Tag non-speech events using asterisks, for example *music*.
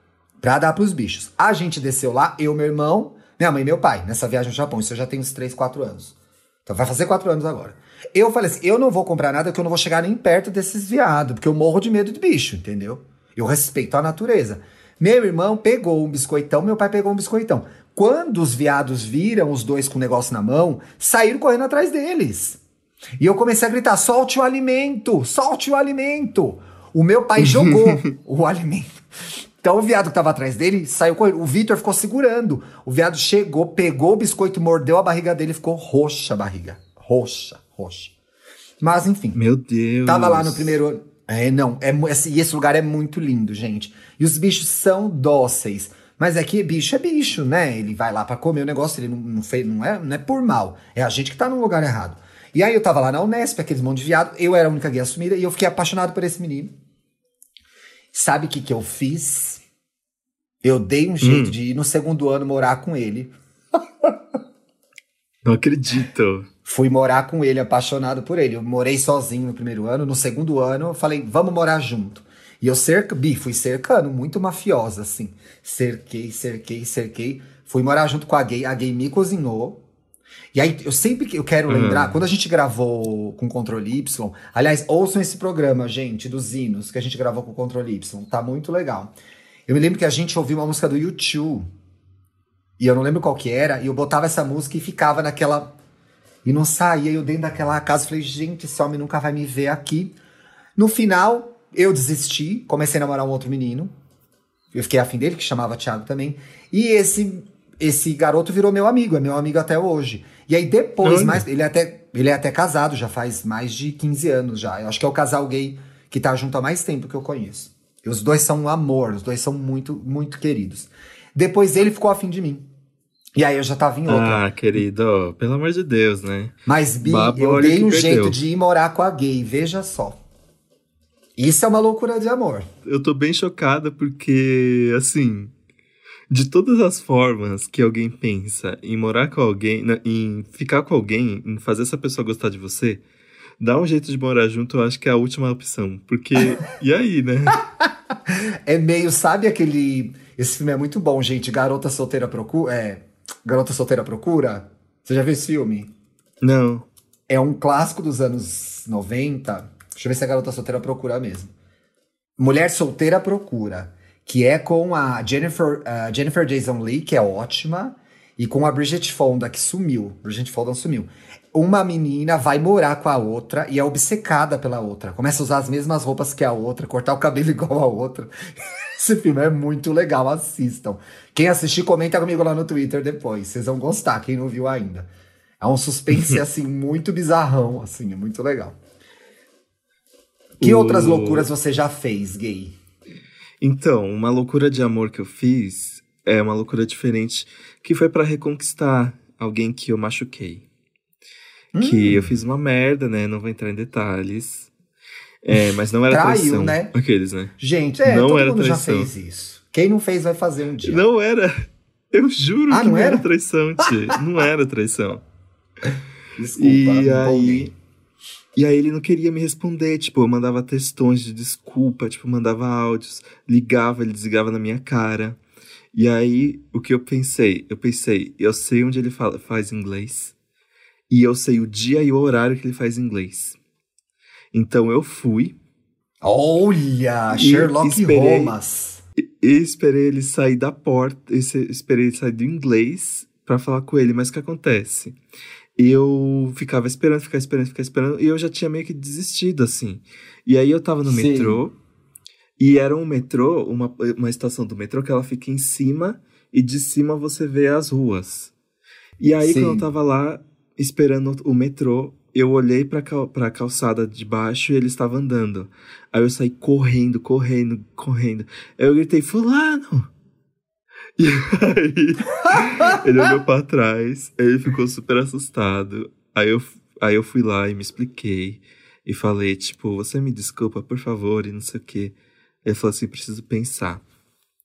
pra dar pros bichos. A gente desceu lá, eu, meu irmão, minha mãe e meu pai, nessa viagem ao Japão. Isso eu já tenho uns 3, 4 anos. Então vai fazer 4 anos agora. Eu falei assim: eu não vou comprar nada que eu não vou chegar nem perto desses viados, porque eu morro de medo de bicho, entendeu? Eu respeito a natureza. Meu irmão pegou um biscoitão, meu pai pegou um biscoitão. Quando os viados viram os dois com o negócio na mão, saíram correndo atrás deles. E eu comecei a gritar: solte o alimento, solte o alimento. O meu pai jogou *laughs* o alimento. Então o viado que tava atrás dele saiu correndo. O Vitor ficou segurando. O viado chegou, pegou o biscoito, mordeu a barriga dele ficou roxa a barriga. Roxa, roxa. Mas enfim. Meu Deus. Tava lá no primeiro ano. É, não. É, e esse lugar é muito lindo, gente. E os bichos são dóceis. Mas é que bicho é bicho, né? Ele vai lá pra comer o negócio, ele não, não, fez, não, é, não é por mal. É a gente que tá no lugar errado. E aí eu tava lá na Unesp, aqueles monte de viado. Eu era a única gay assumida e eu fiquei apaixonado por esse menino. Sabe o que, que eu fiz? Eu dei um jeito de ir no segundo ano morar com ele. *laughs* Não acredito. Fui morar com ele, apaixonado por ele. Eu morei sozinho no primeiro ano. No segundo ano, eu falei, vamos morar junto. E eu cerca, bi, fui cercando, muito mafiosa, assim. Cerquei, cerquei, cerquei. Fui morar junto com a gay. A gay me cozinhou. E aí, eu sempre que eu quero lembrar, quando a gente gravou com Controle Y, aliás, ouçam esse programa, gente, dos hinos que a gente gravou com Controle Y, tá muito legal. Eu me lembro que a gente ouviu uma música do YouTube, e eu não lembro qual que era, e eu botava essa música e ficava naquela. E não saía, eu dentro daquela casa falei, gente, esse homem nunca vai me ver aqui. No final, eu desisti, comecei a namorar um outro menino. Eu fiquei afim dele, que chamava Thiago também. E esse esse garoto virou meu amigo, é meu amigo até hoje. E aí depois, mais, ele é até ele é até casado, já faz mais de 15 anos já. Eu acho que é o casal gay que tá junto há mais tempo que eu conheço. E os dois são um amor, os dois são muito, muito queridos. Depois ele ficou afim de mim. E aí eu já tava em outra. Ah, querido, pelo amor de Deus, né? Mas, Bi, Baba, eu dei um perdeu. jeito de ir morar com a gay, veja só. Isso é uma loucura de amor. Eu tô bem chocada porque, assim, de todas as formas que alguém pensa em morar com alguém, na- em ficar com alguém, em fazer essa pessoa gostar de você, dar um jeito de morar junto, eu acho que é a última opção. Porque, *laughs* e aí, né? É meio, sabe aquele. Esse filme é muito bom, gente. Garota Solteira Procura. É. Garota Solteira Procura? Você já viu esse filme? Não. É um clássico dos anos 90. Deixa eu ver se é Garota Solteira Procura mesmo. Mulher Solteira Procura, que é com a Jennifer, uh, Jennifer Jason Lee, que é ótima, e com a Bridget Fonda, que sumiu. Bridget Fonda sumiu. Uma menina vai morar com a outra e é obcecada pela outra. Começa a usar as mesmas roupas que a outra, cortar o cabelo *laughs* igual a outra. Esse filme é muito legal, assistam. Quem assistir, comenta comigo lá no Twitter depois. Vocês vão gostar, quem não viu ainda. É um suspense, *laughs* assim, muito bizarrão, assim, é muito legal. Que o... outras loucuras você já fez, gay? Então, uma loucura de amor que eu fiz é uma loucura diferente, que foi para reconquistar alguém que eu machuquei. Hum. Que eu fiz uma merda, né? Não vou entrar em detalhes. É, mas não era Traiu, traição. né? Aqueles, né? Gente, é, não todo era mundo traição. já fez isso. Quem não fez vai fazer um dia. Não era. Eu juro ah, que não era? era traição, tia. não era traição. *laughs* Desculpa, e aí, e aí ele não queria me responder, tipo, eu mandava textões de desculpa, tipo, mandava áudios, ligava, ele desligava na minha cara. E aí, o que eu pensei? Eu pensei, eu sei onde ele fala, faz inglês, e eu sei o dia e o horário que ele faz inglês. Então eu fui. Olha, Sherlock esperei, Holmes. E esperei ele sair da porta, esperei ele sair do inglês para falar com ele, mas o que acontece? Eu ficava esperando, ficava esperando, ficava esperando, e eu já tinha meio que desistido, assim. E aí eu tava no Sim. metrô, e era um metrô, uma, uma estação do metrô que ela fica em cima, e de cima você vê as ruas. E aí, Sim. quando eu tava lá esperando o metrô, eu olhei pra, cal pra calçada de baixo e ele estava andando. Aí eu saí correndo, correndo, correndo. Aí eu gritei, fulano! E aí, ele olhou pra trás, ele ficou super assustado. Aí eu, aí eu fui lá e me expliquei. E falei, tipo, você me desculpa, por favor, e não sei o quê. Ele falou assim, preciso pensar.